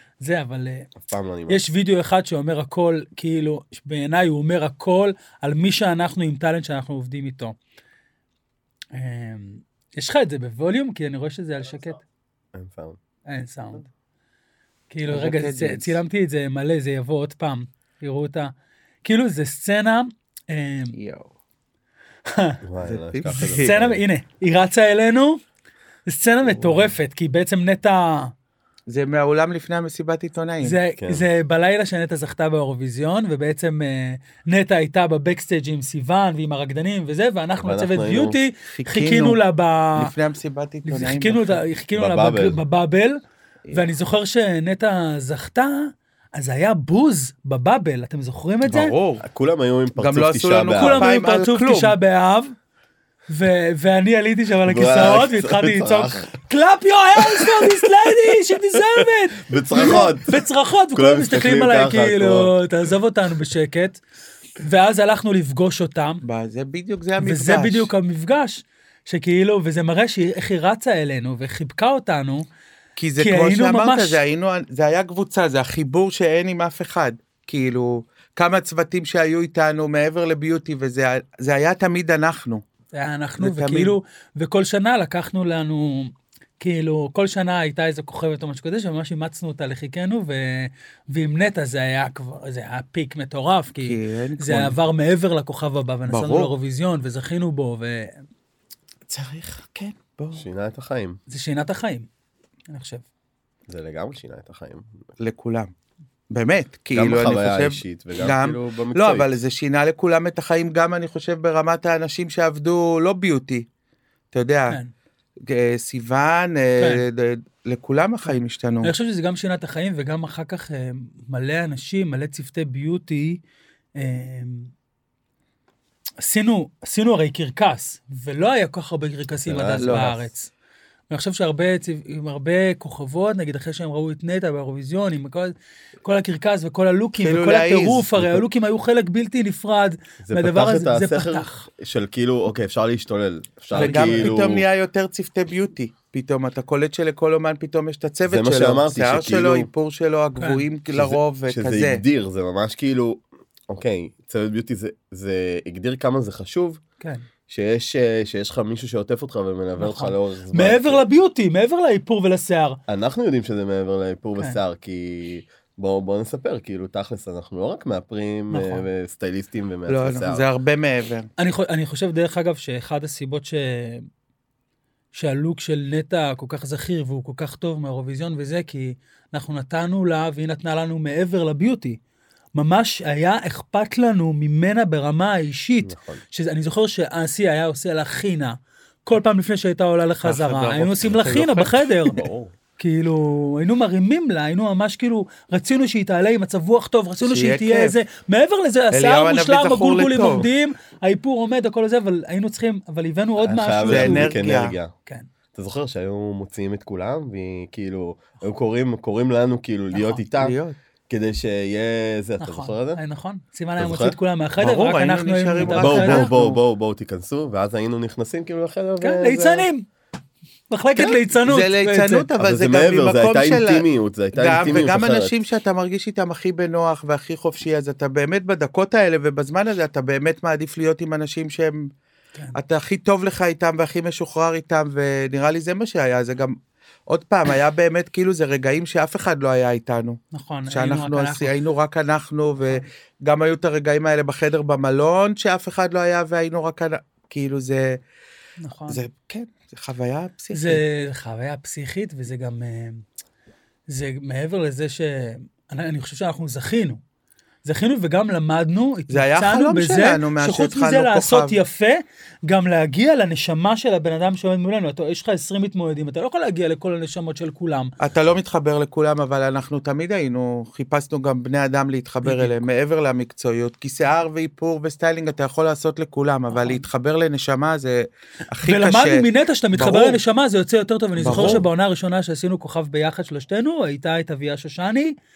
זה, אבל אה, אף פעם לא נמאס. יש וידאו אחד שאומר הכל, כאילו, בעיניי הוא אומר הכל על מי שאנחנו עם טאלנט שאנחנו עובדים איתו. אה, יש לך את זה בווליום? כי אני רואה שזה על שקט. אין סאונד. אין סאונד. כאילו, אז רגע, אוקיי, צ- ג'ינס. צילמתי את זה מלא, זה יבוא עוד פעם, תראו אותה. כאילו, זה סצנה, אה, יואו. וואי, זה אני לא אשכח את פיפס. זה. סצנה, הנה, היא רצה אלינו, זו סצנה מטורפת, כי בעצם נטע, זה מהאולם לפני המסיבת עיתונאים. זה- כן. זה בלילה שנטע זכתה באירוויזיון, ובעצם אה, נטע הייתה בבקסטייג' עם סיוון ועם הרקדנים וזה, ואנחנו ואנחנו הצוות היינו- ביוטי, חיכינו. חיכינו לה ב... לפני המסיבת עיתונאים. חיכינו לה- חיכינו לה בבאבל. בג- בבאבל, ואני זוכר שנטע זכתה, אז היה בוז בבאבל, אתם זוכרים את זה? ברור. כולם היו עם פרצוף לא עשו תשעה לנו באב. כולם היו פעם על פרצוף כלום. תשעה באב, ו- ואני עליתי שם על הכיסאות וואי, והתחלתי לצעוק, צרח. Clap your hands for this lady, she deserves it. בצרחות. בצרחות, כולם וכולם מסתכלים מסתכלים עליי ככה, כאילו, תעזוב אותנו בשקט. ואז הלכנו לפגוש אותם, ב- זה בדיוק, זה המפגש. וזה בדיוק המפגש, שכאילו, וזה מראה שהיא- איך היא רצה אלינו וחיבקה אותנו. כי זה כי כמו היינו שאמרת, ממש- זה היינו, זה היה קבוצה, זה החיבור שאין עם אף אחד. כאילו, כמה צוותים שהיו איתנו מעבר לביוטי, וזה זה היה תמיד אנחנו. זה היה אנחנו, זה וכאילו, וכל שנה לקחנו לנו, כאילו, כל שנה הייתה איזה כוכבת או משהו כזה, שממש אימצנו אותה לחיקנו, ו... ועם נטע זה היה כבר, זה היה פיק מטורף, כי כן, זה כמו- עבר מעבר לכוכב הבא, ונסענו ברור. לאירוויזיון, וזכינו בו, וזה צריך, כן, בואו. שינה את החיים. שינה את החיים, אני חושב. זה לגמרי שינה את החיים. לכולם. באמת, כאילו, גם אני חושב... בחוויה האישית וגם גם- כאילו במקצועית. לא, אבל זה שינה לכולם את החיים, גם אני חושב ברמת האנשים שעבדו לא ביוטי. אתה יודע, כן. אה, סיוון, אה, ד- לכולם החיים השתנו. אני חושב שזה גם שינה את החיים, וגם אחר כך אה, מלא אנשים, מלא צוותי ביוטי. אה, עשינו, עשינו הרי קרקס, ולא היה כל כך הרבה קרקסים זה עד היה אז לא. בארץ. אני חושב שהרבה צבע- עם הרבה כוכבות, נגיד אחרי שהם ראו את נטע באירוויזיון, עם כל, כל הקרקס וכל הלוקים התחילו וכל להעיז. הטירוף, הרי הלוקים היו חלק בלתי נפרד זה מהדבר פתח הזה, את זה הסכר פתח. של כאילו, אוקיי, אפשר להשתולל. אפשר וגם כאילו... פתאום נהיה יותר צוותי ביוטי. פתאום אתה קולט שלכל אומן פתאום יש את הצוות זה שלו. מה שאמרתי, שיער שכאילו- שלו, איפור שלו, הגבוהים כן. שזה- לרוב שזה וכזה. הגדיר, זה ממש כאילו, אוקיי, צוות ביוטי זה- זה הגדיר כמה זה חשוב, כן. שיש אה, שיש לך מישהו שעוטף אותך ומלווה אותך נכון. לאורך זמן. מעבר לביוטי, מעבר לאיפור ולשיער. אנחנו יודעים שזה מעבר לאיפור כן. בשיער, כי בואו בואו נספר, כאילו, תכלס, אנחנו לא רק מאפרים אה, נכון. וסטייליסטים ומאפרי לא, שיער. לא, זה הרבה מעבר. אני, חו- אני חושב, דרך אגב, שאחד הסיבות ש... שהלוק של נטע כל כך זכיר והוא כל כך טוב מהאירוויזיון וזה, כי אנחנו נתנו לה והיא נתנה לנו מעבר לביוטי. ממש היה אכפת לנו ממנה ברמה האישית. נכון. שאני זוכר שאסי היה עושה לה חינה, כל פעם לפני שהייתה עולה לחזרה, החדר, היינו עושים לה אוקיי. חינה בחדר. ברור. כאילו, היינו מרימים לה, היינו ממש כאילו, רצינו שהיא תעלה עם מצב רוח טוב, רצינו שהיא שיהיה תהיה כיף. איזה, מעבר לזה, אליהו השיער הנביא מושלם, זכור הגולגולים לטוב. עומדים, האיפור עומד, הכל זה, אבל היינו צריכים, אבל הבאנו עוד היה חייב משהו. זה להדליק אנרגיה. אנרגיה. כן. אתה זוכר שהיו מוציאים את כולם, וכאילו, היו קוראים קוראים לנו כאילו להיות אה. איתם, נכון. להיות. כדי שיהיה זה, אתה נכון, זוכר את זה? אה, נכון, סימן היה זוכר? מוציא את כולם מהחדר, ברור, רק היינו אנחנו היינו נשארים מתחת רק בואו לחדר. בואו אנחנו. בואו בואו בואו תיכנסו ואז היינו נכנסים כאילו לחדר. כן, וזה- ליצנים, מחלקת כן, ליצנות. זה ליצנות, בעצם. אבל זה גם מעבר, זה ממקום הייתה של... אינטימיות, זה הייתה גם, אינטימיות וגם אחרת. אנשים שאתה מרגיש איתם הכי בנוח והכי חופשי, אז אתה באמת בדקות האלה ובזמן הזה, אתה באמת מעדיף להיות עם אנשים שהם... כן. אתה הכי טוב לך איתם והכי משוחרר איתם, ונראה לי זה מה שהיה, זה גם... עוד פעם, היה באמת כאילו זה רגעים שאף אחד לא היה איתנו. נכון, היינו רק שאנחנו אנחנו. עשי- היינו רק אנחנו, וגם היו את הרגעים האלה בחדר במלון, שאף אחד לא היה והיינו רק אנחנו. כאילו זה, נכון. זה, כן, זה חוויה פסיכית. זה חוויה פסיכית, וזה גם... אה, זה מעבר לזה ש... אני, אני חושב שאנחנו זכינו. זכינו וגם למדנו, זה היה התמצאנו החלום בזה, שלנו מאז שחוץ שהתחלנו מזה כוכב. לעשות יפה, גם להגיע לנשמה של הבן אדם שעומד מולנו. אתה, יש לך 20 מתמודדים, אתה לא יכול להגיע לכל הנשמות של כולם. אתה לא מתחבר לכולם, אבל אנחנו תמיד היינו, חיפשנו גם בני אדם להתחבר בדיוק. אליהם, מעבר למקצועיות, כי שיער ואיפור וסטיילינג אתה יכול לעשות לכולם, אבל נכון. להתחבר לנשמה זה הכי קשה. ולמדנו מנטע שאתה מתחבר ברור. לנשמה, זה יוצא יותר טוב. אני זוכר ברור. שבעונה הראשונה שעשינו כוכב ביחד שלושתנו, הייתה את אביה שושני,